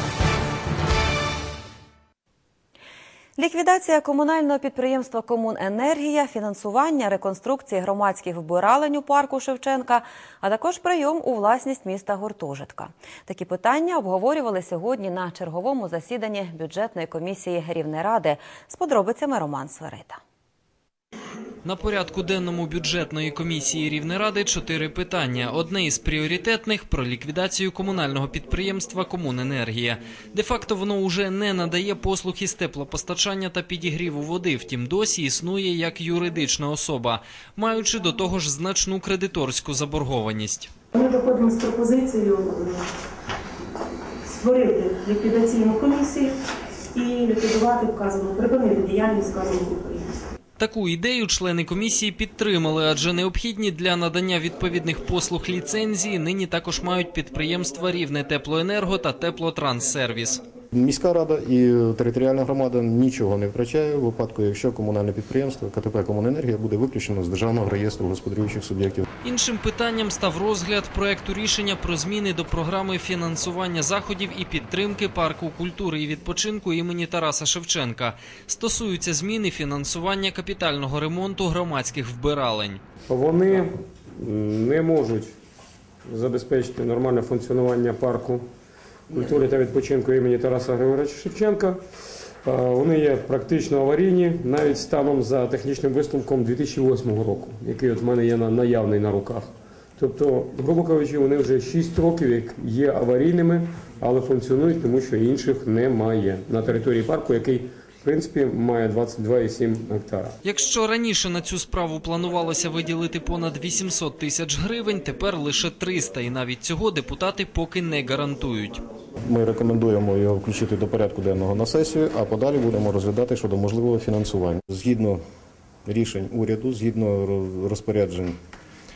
Ліквідація комунального підприємства Комуненергія, фінансування, реконструкції громадських вбиралень у парку Шевченка, а також прийом у власність міста гуртожитка. Такі питання обговорювали сьогодні на черговому засіданні бюджетної комісії Рівнеради. З подробицями Роман Сверита. На порядку денному бюджетної комісії Рівнеради чотири питання. Одне із пріоритетних про ліквідацію комунального підприємства Комуненергія. Де-факто воно уже не надає послуг із теплопостачання та підігріву води. Втім, досі існує як юридична особа, маючи до того ж значну кредиторську заборгованість. Ми виходимо з пропозицією е, створити ліквідаційну комісію і ліквідувати вказану, припинити діяльність вказаного підприємства. Таку ідею члени комісії підтримали, адже необхідні для надання відповідних послуг ліцензії нині також мають підприємства Рівне Теплоенерго та Теплотранссервіс. Міська рада і територіальна громада нічого не втрачає у випадку, якщо комунальне підприємство КТП Комуненергія буде виключено з державного реєстру господарюючих суб'єктів. Іншим питанням став розгляд проекту рішення про зміни до програми фінансування заходів і підтримки парку культури і відпочинку імені Тараса Шевченка. Стосуються зміни фінансування капітального ремонту громадських вбиралень. Вони не можуть забезпечити нормальне функціонування парку культури та відпочинку імені Тараса Григоровича Шевченка. Вони є практично аварійні, навіть станом за технічним висновком 2008 року, який от в мене є на- наявний на руках. Тобто, грубо кажучи, вони вже 6 років як є аварійними, але функціонують, тому що інших немає на території парку, який в принципі має 22,7 гектара. Якщо раніше на цю справу планувалося виділити понад 800 тисяч гривень, тепер лише 300, і навіть цього депутати поки не гарантують. Ми рекомендуємо його включити до порядку денного на сесію, а подалі будемо розглядати щодо можливого фінансування. Згідно рішень уряду, згідно розпоряджень